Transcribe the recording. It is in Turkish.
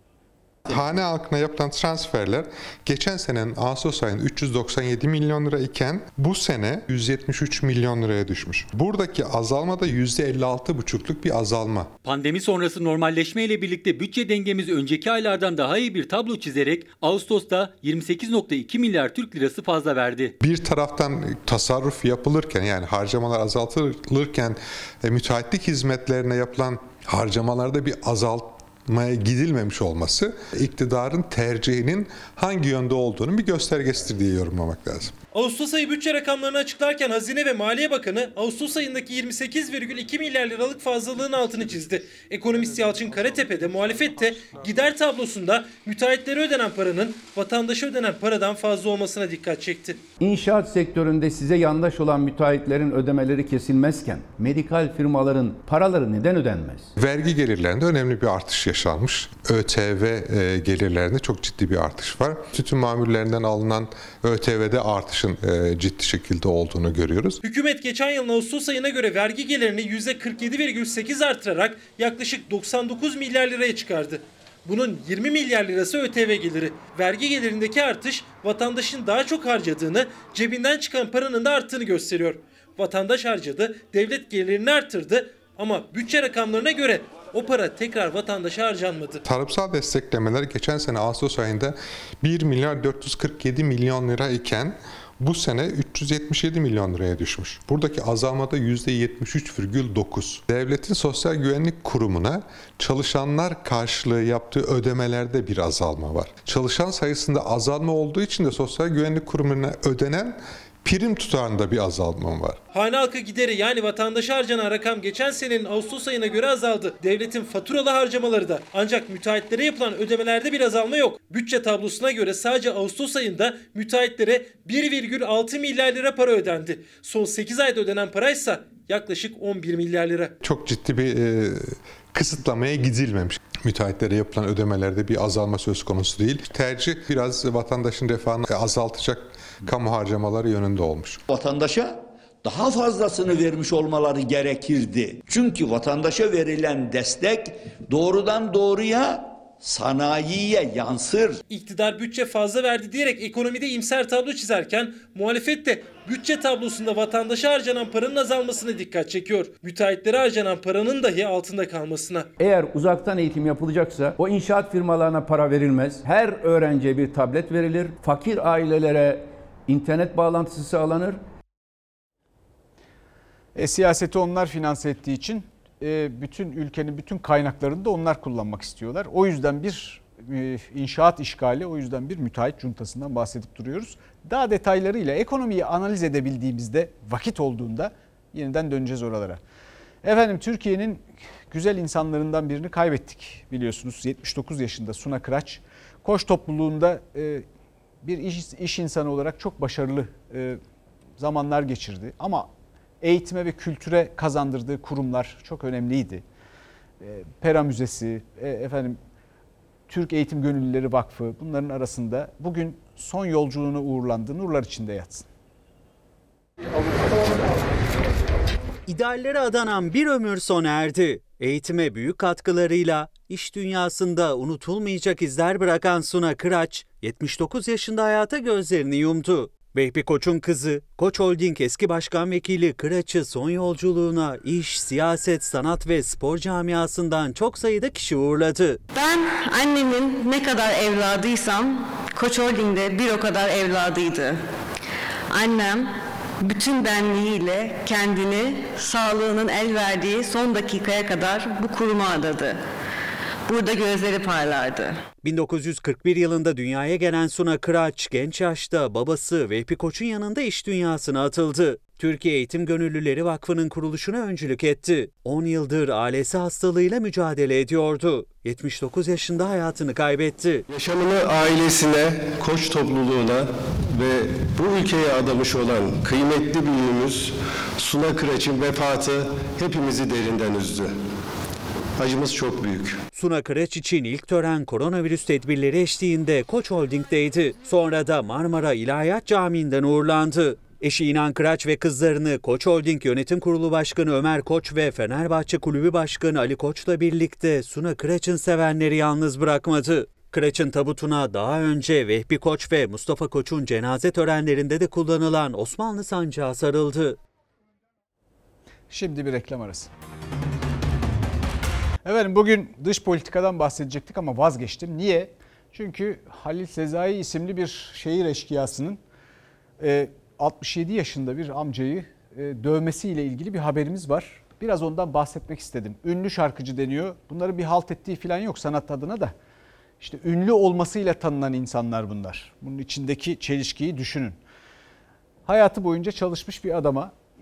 Hane halkına yapılan transferler geçen senenin Ağustos ayında 397 milyon lira iken bu sene 173 milyon liraya düşmüş. Buradaki azalma da %56,5'luk bir azalma. Pandemi sonrası normalleşme ile birlikte bütçe dengemiz önceki aylardan daha iyi bir tablo çizerek Ağustos'ta 28.2 milyar Türk lirası fazla verdi. Bir taraftan tasarruf yapılırken yani harcamalar azaltılırken e, müteahhitlik hizmetlerine yapılan harcamalarda bir azalt gidilmemiş olması iktidarın tercihinin hangi yönde olduğunu bir göstergesidir diye yorumlamak lazım. Ağustos ayı bütçe rakamlarını açıklarken Hazine ve Maliye Bakanı Ağustos ayındaki 28,2 milyar liralık fazlalığın altını çizdi. Ekonomist Yalçın Karatepe de muhalefet de gider tablosunda müteahhitlere ödenen paranın vatandaşa ödenen paradan fazla olmasına dikkat çekti. İnşaat sektöründe size yandaş olan müteahhitlerin ödemeleri kesilmezken medikal firmaların paraları neden ödenmez? Vergi gelirlerinde önemli bir artış yaşanmış. ÖTV e, gelirlerinde çok ciddi bir artış var. Tütün mamullerinden alınan ÖTV'de artışın e, ciddi şekilde olduğunu görüyoruz. Hükümet geçen yılın Ağustos ayına göre vergi gelirini %47,8 artırarak yaklaşık 99 milyar liraya çıkardı. Bunun 20 milyar lirası ÖTV geliri. Vergi gelirindeki artış vatandaşın daha çok harcadığını, cebinden çıkan paranın da arttığını gösteriyor. Vatandaş harcadı, devlet gelirini arttırdı ama bütçe rakamlarına göre o para tekrar vatandaşa harcanmadı. Tarımsal desteklemeler geçen sene Ağustos ayında 1 milyar 447 milyon lira iken bu sene 377 milyon liraya düşmüş. Buradaki azalmada %73,9. Devletin Sosyal Güvenlik Kurumu'na çalışanlar karşılığı yaptığı ödemelerde bir azalma var. Çalışan sayısında azalma olduğu için de Sosyal Güvenlik Kurumu'na ödenen prim tutarında bir azalma var. Hane halkı gideri yani vatandaşa harcanan rakam geçen senenin Ağustos ayına göre azaldı. Devletin faturalı harcamaları da. Ancak müteahhitlere yapılan ödemelerde bir azalma yok. Bütçe tablosuna göre sadece Ağustos ayında müteahhitlere 1,6 milyar lira para ödendi. Son 8 ayda ödenen paraysa yaklaşık 11 milyar lira. Çok ciddi bir e, kısıtlamaya gidilmemiş. Müteahhitlere yapılan ödemelerde bir azalma söz konusu değil. Tercih biraz vatandaşın refahını azaltacak kamu harcamaları yönünde olmuş. Vatandaşa daha fazlasını vermiş olmaları gerekirdi. Çünkü vatandaşa verilen destek doğrudan doğruya sanayiye yansır. İktidar bütçe fazla verdi diyerek ekonomide imser tablo çizerken muhalefet de bütçe tablosunda vatandaşa harcanan paranın azalmasına dikkat çekiyor. Müteahhitlere harcanan paranın dahi altında kalmasına. Eğer uzaktan eğitim yapılacaksa o inşaat firmalarına para verilmez. Her öğrenciye bir tablet verilir. Fakir ailelere internet bağlantısı sağlanır. E, siyaseti onlar finanse ettiği için e, bütün ülkenin bütün kaynaklarını da onlar kullanmak istiyorlar. O yüzden bir e, inşaat işgali, o yüzden bir müteahhit cuntasından bahsedip duruyoruz. Daha detaylarıyla ekonomiyi analiz edebildiğimizde, vakit olduğunda yeniden döneceğiz oralara. Efendim Türkiye'nin güzel insanlarından birini kaybettik biliyorsunuz. 79 yaşında Suna Kıraç. Koç topluluğunda e, bir iş, iş insanı olarak çok başarılı e, zamanlar geçirdi. Ama eğitime ve kültüre kazandırdığı kurumlar çok önemliydi. E, Pera Müzesi, e, efendim Türk Eğitim Gönüllüleri Vakfı bunların arasında bugün son yolculuğuna uğurlandı. Nurlar içinde yatsın. İdeallere adanan bir ömür sona erdi. Eğitime büyük katkılarıyla İş dünyasında unutulmayacak izler bırakan Suna Kıraç, 79 yaşında hayata gözlerini yumdu. Vehbi Koç'un kızı, Koç Holding eski başkan vekili Kıraç'ı son yolculuğuna iş, siyaset, sanat ve spor camiasından çok sayıda kişi uğurladı. Ben annemin ne kadar evladıysam Koç Holding'de bir o kadar evladıydı. Annem bütün benliğiyle kendini sağlığının el verdiği son dakikaya kadar bu kuruma adadı. Burada gözleri parlardı. 1941 yılında dünyaya gelen Suna Kıraç genç yaşta babası Vehbi Koç'un yanında iş dünyasına atıldı. Türkiye Eğitim Gönüllüleri Vakfı'nın kuruluşuna öncülük etti. 10 yıldır ailesi hastalığıyla mücadele ediyordu. 79 yaşında hayatını kaybetti. Yaşamını ailesine, koç topluluğuna ve bu ülkeye adamış olan kıymetli büyüğümüz Suna Kıraç'ın vefatı hepimizi derinden üzdü. Acımız çok büyük. Suna Kıraç için ilk tören koronavirüs tedbirleri eşliğinde Koç Holding'deydi. Sonra da Marmara İlahiyat Camii'nden uğurlandı. Eşi İnan Kıraç ve kızlarını Koç Holding Yönetim Kurulu Başkanı Ömer Koç ve Fenerbahçe Kulübü Başkanı Ali Koç'la birlikte Suna Kıraç'ın sevenleri yalnız bırakmadı. Kıraç'ın tabutuna daha önce Vehbi Koç ve Mustafa Koç'un cenaze törenlerinde de kullanılan Osmanlı sancağı sarıldı. Şimdi bir reklam arası. Efendim bugün dış politikadan bahsedecektik ama vazgeçtim. Niye? Çünkü Halil Sezai isimli bir şehir eşkıyasının 67 yaşında bir amcayı dövmesiyle ilgili bir haberimiz var. Biraz ondan bahsetmek istedim. Ünlü şarkıcı deniyor. Bunların bir halt ettiği falan yok sanat adına da. İşte ünlü olmasıyla tanınan insanlar bunlar. Bunun içindeki çelişkiyi düşünün. Hayatı boyunca çalışmış bir adama